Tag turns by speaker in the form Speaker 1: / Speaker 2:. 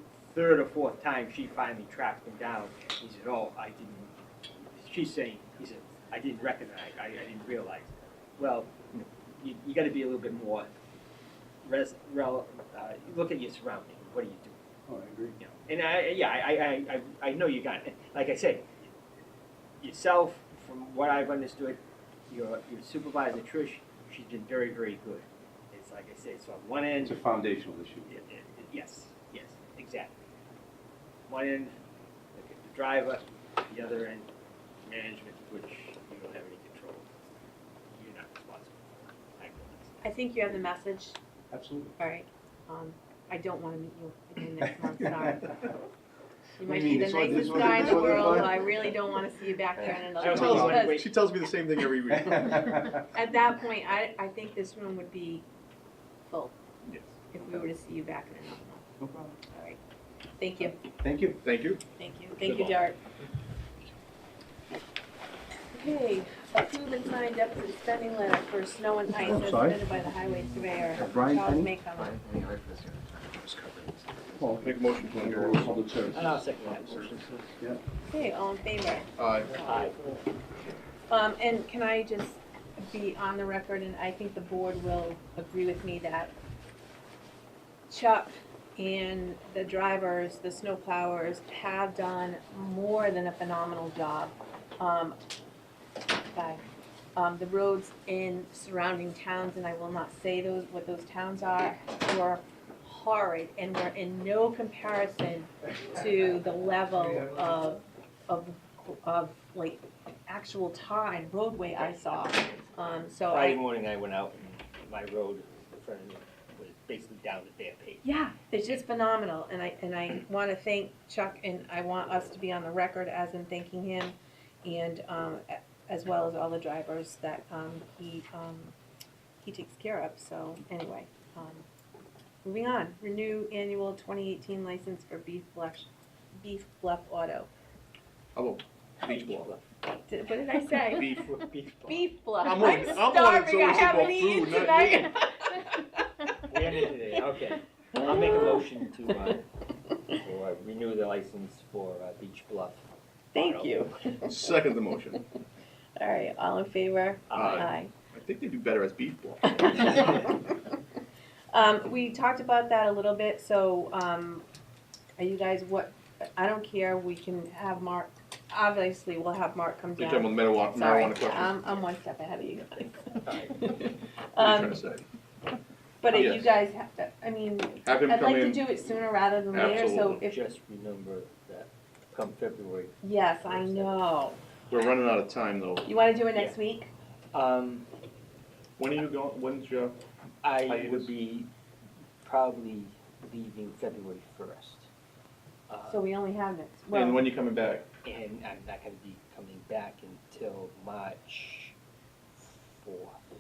Speaker 1: third or fourth time she finally tracked him down. He said, "Oh, I didn't." She's saying, "He said I didn't recognize. I, I didn't realize." Well, you, you got to be a little bit more. Res, rel, uh, look at your surroundings. What are you doing?
Speaker 2: Oh, I agree.
Speaker 1: You know, and I, yeah, I, I, I, I know you got it. Like I said, yourself, from what I've understood, your, your supervisor Trish, she's been very, very good. It's like I said, so on one end,
Speaker 2: It's a foundational issue.
Speaker 1: y- y- yes, yes, exactly. One end, like the driver, the other end, management, which you don't have any control. You're not responsible. I realize.
Speaker 3: I think you have the message,
Speaker 2: Absolutely.
Speaker 3: all right. Um, I don't wanna meet you again next month, sorry. You
Speaker 2: What
Speaker 3: might
Speaker 2: do you mean?
Speaker 3: be the
Speaker 2: This wasn't- this
Speaker 3: nicest
Speaker 2: wasn't-
Speaker 3: guy in
Speaker 2: this
Speaker 3: the
Speaker 2: wasn't
Speaker 3: world,
Speaker 2: fun?
Speaker 3: but I really don't wanna see you back there in
Speaker 1: That
Speaker 3: another
Speaker 1: was
Speaker 3: month,
Speaker 1: one
Speaker 3: because
Speaker 1: way.
Speaker 4: She tells me the same thing every week.
Speaker 3: at that point, I, I think this room would be full
Speaker 1: Yes.
Speaker 3: if we were to see you back in another month,
Speaker 2: No problem.
Speaker 3: all right. Thank you,
Speaker 2: Thank you.
Speaker 4: Thank you.
Speaker 3: thank you, thank you,
Speaker 4: Good luck.
Speaker 3: Derek. Okay, approve and sign deficit spending letter for snow and ice
Speaker 2: I'm
Speaker 3: as
Speaker 2: sorry?
Speaker 3: submitted by the highway surveyor.
Speaker 2: Brian
Speaker 3: Charles
Speaker 2: Penny?
Speaker 3: Maycomer.
Speaker 2: Well,
Speaker 4: Make a motion to
Speaker 2: under
Speaker 4: adjourn.
Speaker 2: public service.
Speaker 1: And I'll second that motion.
Speaker 3: Okay, all in favor?
Speaker 4: Aye.
Speaker 1: Aye.
Speaker 4: Uh,
Speaker 3: Um, and can I just be on the record, and I think the board will agree with me that Chuck and the drivers, the snowplowers, have done more than a phenomenal job. Um, by, um, the roads in surrounding towns, and I will not say those, what those towns are, were horrid and were in no comparison to the level of, of, of like actual time, roadway I saw. Um, so
Speaker 1: Friday
Speaker 3: I,
Speaker 1: morning, I went out and my road in front of me was basically down to bare pavement.
Speaker 3: yeah, it's just phenomenal, and I, and I wanna thank Chuck, and I want us to be on the record as in thanking him, and, um, a- as well as all the drivers that, um, he, um, he takes care of, so, anyway. um, Moving on, renew annual twenty eighteen license for Beef Bluff, Beef Bluff Auto.
Speaker 4: How about beach ball?
Speaker 3: Did, what did I say?
Speaker 1: Beef, beef ball.
Speaker 3: Beef Bluff, I'm
Speaker 4: I'm on- I'm on
Speaker 3: starving, I
Speaker 4: someone's about
Speaker 3: haven't eaten
Speaker 4: food, not
Speaker 3: tonight.
Speaker 1: We ended today, okay. I'll make a motion to, uh, for, uh, renew the license for, uh, Beach Bluff.
Speaker 3: Thank you,
Speaker 4: Second the motion.
Speaker 3: all right, all in favor?
Speaker 4: Aye. I think they do better as beach ball.
Speaker 3: Um, we talked about that a little bit, so, um, are you guys, what, I don't care, we can have Mark, obviously, we'll have Mark come
Speaker 4: You're talking
Speaker 3: down.
Speaker 4: about the marijuana,
Speaker 3: Sorry,
Speaker 4: marijuana question.
Speaker 3: I'm, I'm one step ahead of you guys.
Speaker 4: What are you trying
Speaker 3: Um,
Speaker 4: to say?
Speaker 3: but if
Speaker 4: Yes.
Speaker 3: you guys have to, I mean,
Speaker 4: Have
Speaker 3: Um,
Speaker 4: him
Speaker 3: I'd
Speaker 4: come
Speaker 3: like to
Speaker 4: in.
Speaker 3: do it sooner rather than later, so
Speaker 4: Absolutely.
Speaker 3: if,
Speaker 1: Just remember that come February,
Speaker 3: yes, I know.
Speaker 4: We're running out of time though.
Speaker 3: You wanna do it next week?
Speaker 1: um,
Speaker 4: When are you going, when's your,
Speaker 1: I would be probably leaving February first.
Speaker 3: So we only have next,
Speaker 4: and
Speaker 3: well,
Speaker 4: when you coming back?
Speaker 1: And I'm not gonna be coming back until March fourth.